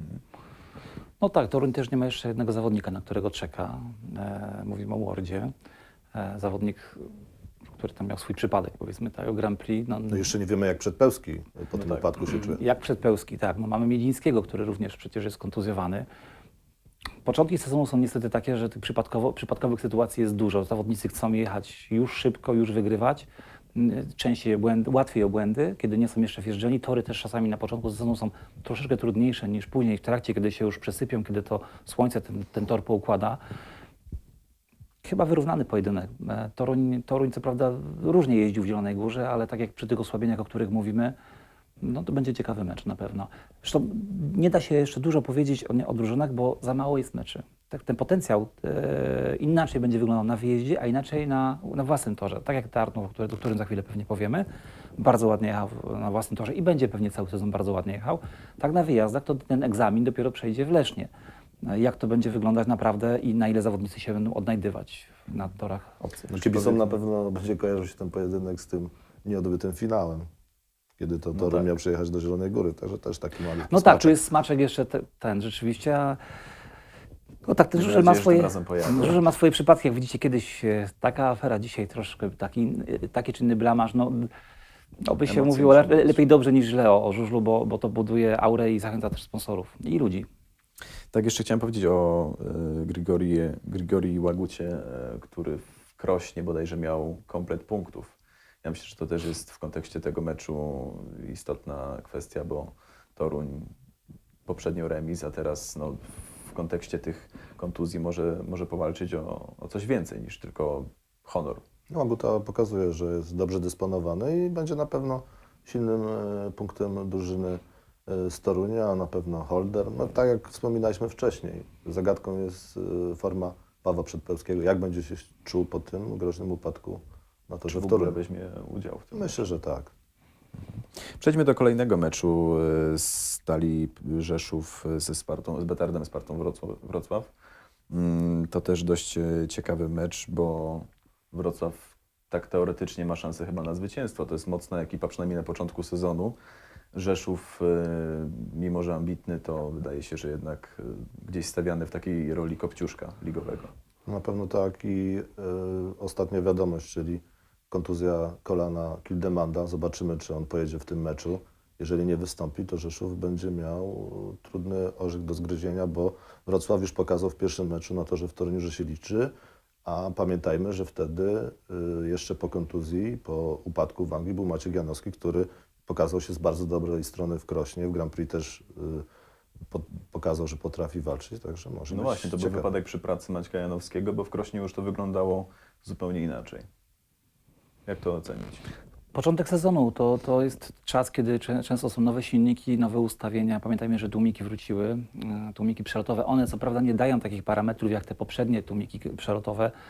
No tak, Toruń też nie ma jeszcze jednego zawodnika, na którego czeka. E, mówimy o Wardzie. E, zawodnik, który tam miał swój przypadek, powiedzmy tak, o Grand Prix. No, No jeszcze nie wiemy, jak Przedpełski po tym tak. wypadku się czuje. Jak Przedpełski, tak. No, mamy Mielińskiego, który również przecież jest kontuzjowany. Początki sezonu są niestety takie, że tych przypadkowo, przypadkowych sytuacji jest dużo. Zawodnicy chcą jechać już szybko, już wygrywać. Mm, Częściej o błędy, łatwiej o błędy, kiedy nie są jeszcze wjeżdżeni. Tory też czasami na początku sezonu są troszeczkę trudniejsze niż później w trakcie, kiedy się już przesypią, kiedy to słońce ten, ten tor poukłada. Chyba wyrównany pojedynek. E, Toruń, Toruń co prawda różnie jeździł w Zielonej Górze, ale tak jak przy tych osłabieniach, o których mówimy, no to będzie ciekawy mecz na pewno. Zresztą nie da się jeszcze dużo powiedzieć o, nie- o drużynach, bo za mało jest meczy. Tak, ten potencjał e, inaczej będzie wyglądał na wyjeździe, a inaczej na, na własnym torze. Tak jak Tarnów, o którym, o którym za chwilę pewnie powiemy. Bardzo ładnie jechał na własnym torze i będzie pewnie cały sezon bardzo ładnie jechał. Tak na wyjazdach to ten egzamin dopiero przejdzie w Lesznie. E, Jak to będzie wyglądać naprawdę i na ile zawodnicy się będą odnajdywać na torach obcych. No, kibicom na pewno będzie kojarzył się ten pojedynek z tym nieodbytym finałem, kiedy to Toruń tak. miał przyjechać do Zielonej Góry, także też taki mały No tak, smaczek. tu jest smaczek jeszcze te, ten rzeczywiście. a- No tak, ten żużel ma, swoje, żużel ma swoje przypadki. Jak widzicie, kiedyś e, taka afera, dzisiaj troszkę taki, e, taki czynny blamaż. No, oby się Emocje mówiło le, lepiej dobrze niż źle o, o żużlu, bo, bo to buduje aurę i zachęca też sponsorów i ludzi. Tak, jeszcze chciałem powiedzieć o e, Grigori, Grigori Łagucie, e, który w Krośnie bodajże miał komplet punktów. Ja myślę, że to też jest w kontekście tego meczu istotna kwestia, bo Toruń poprzednio remis, a teraz no, w kontekście tych kontuzji może, może powalczyć o, o coś więcej niż tylko honor. No, Aguta pokazuje, że jest dobrze dysponowany i będzie na pewno silnym e, punktem drużyny z Torunia, a na pewno Holder. No, tak jak wspominaliśmy wcześniej, zagadką jest e, forma Pawła Przedpełskiego. Jak będzie się czuł po tym groźnym upadku na Czy torze w Toruniu? weźmie udział w tym? Myślę, że tak. Przejdźmy do kolejnego meczu e, Stali Rzeszów ze Spartą, z Betardem Spartą Wrocław. Mm, To też dość ciekawy mecz, bo Wrocław tak teoretycznie ma szansę chyba na zwycięstwo. To jest mocna ekipa, przynajmniej na początku sezonu. Rzeszów, e, mimo że ambitny, to wydaje się, że jednak e, gdzieś stawiany w takiej roli kopciuszka ligowego. Na pewno tak i y, ostatnia wiadomość, czyli kontuzja kolana Kildemanda. Zobaczymy, czy on pojedzie w tym meczu. Jeżeli nie wystąpi, to Rzeszów będzie miał trudny orzech do zgryzienia, bo Wrocław już pokazał w pierwszym meczu na to, że w Toruniu, się liczy, a pamiętajmy, że wtedy y, jeszcze po kontuzji, po upadku w Anglii był Maciek Janowski, który pokazał się z bardzo dobrej strony w Krośnie. W Grand Prix też y, po, pokazał, że potrafi walczyć, także może No być właśnie, to był ciekawe. wypadek przy pracy Maćka Janowskiego, bo w Krośnie już to wyglądało zupełnie inaczej. Jak to ocenić? Początek sezonu to, to jest czas, kiedy czę- często są nowe silniki, nowe ustawienia. Pamiętajmy, że tłumiki wróciły, e, tłumiki przelotowe. One co prawda nie dają takich parametrów jak te poprzednie tłumiki przelotowe.